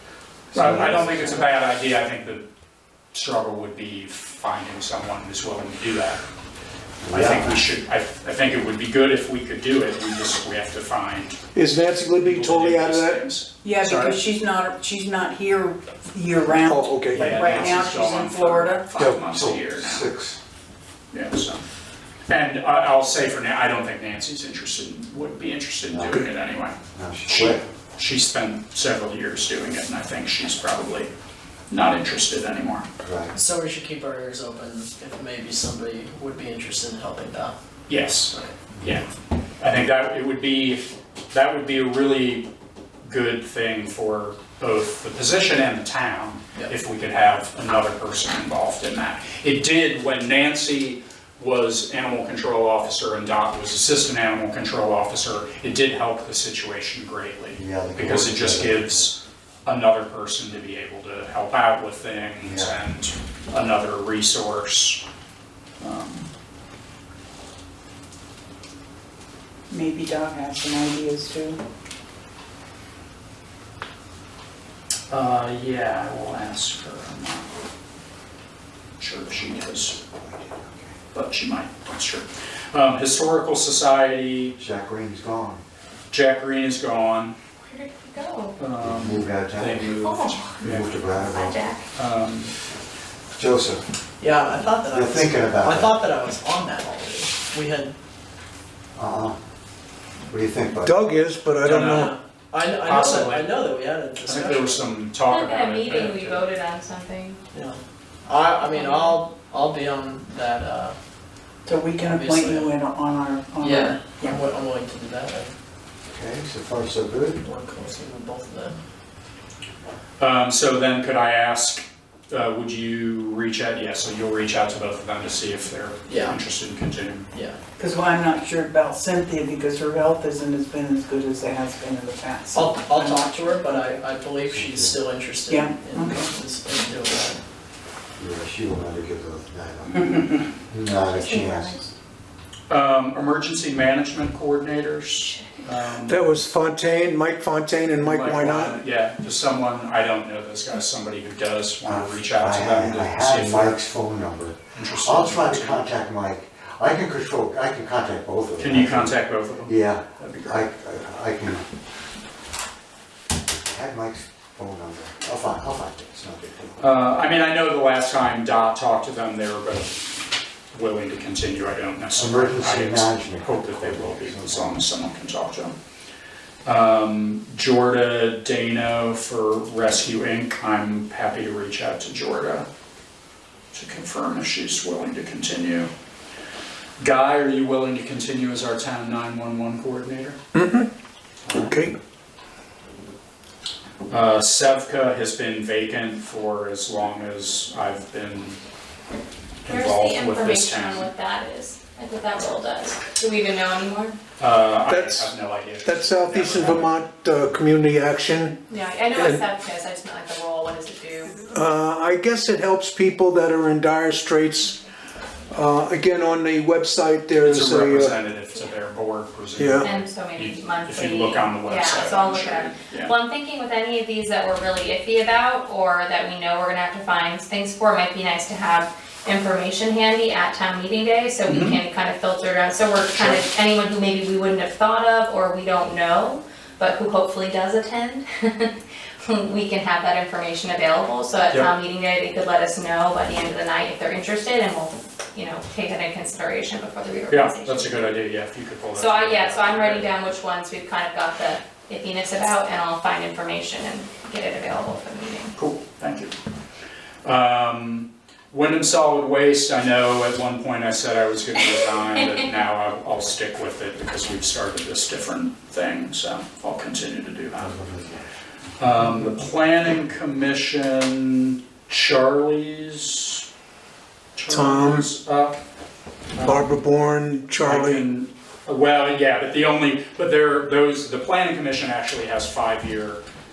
So I don't think it's a bad idea, I think the struggle would be finding someone who's willing to do that. I think we should, I, I think it would be good if we could do it, we just, we have to find. Is Nancy Libby people to do totally out of these that? things. Yeah, Sorry? because she's not, she's not here year-round. Oh, okay. Yeah, Right now, Nancy's she's in gone for Florida. Five months a year now, Six. yeah, so. And I, I'll say for now, I don't think Nancy's interested, in- would be interested in doing it anyway. No, she's She, quit. she spent several years doing it, and I think she's probably not interested anymore. Right. So we should keep our ears open if maybe somebody would be interested in helping out. Yes, yeah. I think that it would be, that would be a really good thing for both the position and the town Yeah. if we could have another person involved in that. It did when Nancy was animal control officer and Doc was assistant animal control officer, it did help the situation greatly. Yeah, they can Because work it just together. gives another person to be able to help out with things Yeah. and another resource. Maybe Doc has some ideas too. Uh, yeah, I will ask her. I'm not sure if she knows, but she might, not sure. Um, Historical Society, Jack Green's gone, Jack Green is gone. Where did he go? Um, moved out of They town, moved. Oh, moved to hi, Brattleboro. Jack. Um, Joseph, Yeah, I thought that I you're was. thinking about I that. thought that I was on that already. We had. Uh-uh. What do you think, bud? Doug is, but I don't know. uh, I, kn- I know, that- Possibly. I know that we had a I think there discussion. was some I talk think at a about it. meeting, but- we voted on something. Yeah. I, I mean, I'll, I'll be on that, uh, So we can appoint you in on our, on yeah, our. I'm wi- I'm willing to do that. I Okay, so far so good. work closely with both of them. Um, so then could I ask, uh, would you reach out, yeah, so you'll reach out to both of them to see if they're Yeah. interested in continuing. Yeah. Because I'm not sure about Cynthia because her health isn't as been as good as it has been in the past. I'll, I'll talk to her, but I, I believe she's still interested in, Yeah, in in okay. doing that. Yeah, she will never give those, nine up. Not a chance. Um, Emergency Management Coordinators. um, That was Fontaine, Mike Fontaine and Mike Why Not? Wynot, uh, Yeah, just someone, I don't know this guy, somebody who does want to reach Uh, I out to them had, I to see had if they're Mike's phone number. interested. I'll try to contact Mike. I can control, I can contact both of them. Can you contact both of them? Yeah, That'd be I, great. I- I can, I had Mike's phone number, I'll find, I'll find it, it's not a big deal. Uh, I mean, I know the last time Dot talked to them, they were both willing to continue, I don't necessarily. Emergency I ex- management. Hope that they will be, as long as someone can talk to them. Um, Jorda Dano for Rescue Inc., I'm happy to reach out to Jorda to confirm if she's willing to continue. Guy, are you willing to continue as our town 911 coordinator? Okay, Uh, Sevka has been vacant for as long as I've been Where's the involved with this information town. on what that is? Like what that role does? Do we even know anymore? Uh, I That's- have no idea. that's Southeastern Vermont uh, Community Action. No, I know what SEVCA is, I just meant like the role, what does it do? Uh, I guess it helps people that are in dire straits. Uh, Again, on the website, there It's is a a, uh, representative to their board, Yeah. presumably. And so many You- monthly. If you look on the website. Yeah, so I'll I'm look sure at it. you- yeah. Well, I'm thinking with any of these that we're really iffy about, or that we know we're gonna have to find things for, it might be nice to have information handy at town meeting day, so we Mhm. can kind of filter it out, so we're kind of, anyone who maybe we wouldn't have thought of, or we don't know, but who hopefully does attend, we can have that information available, so at Yeah. town meeting day, they could let us know by the end of the night if they're interested, and we'll, you know, take that into consideration before the reorganization. Yeah, that's a good idea, yeah, if you could pull that. So I, together, yeah, so that'd I'm be writing great. down which ones we've kind of got the iffiness about, and I'll find information and get it available for the meeting. Cool, thank you. Um, Wyndham Solid Waste, I know at one point I said I was gonna resign, but now I'll, I'll stick with it because we've started this different thing, so I'll continue to do that. Um, the planning commission, Charlie's. Tom. Charlie's up. Barbara Bourne, I Charlie. can- Well, yeah, but the only, but there, those, the planning commission actually has five-year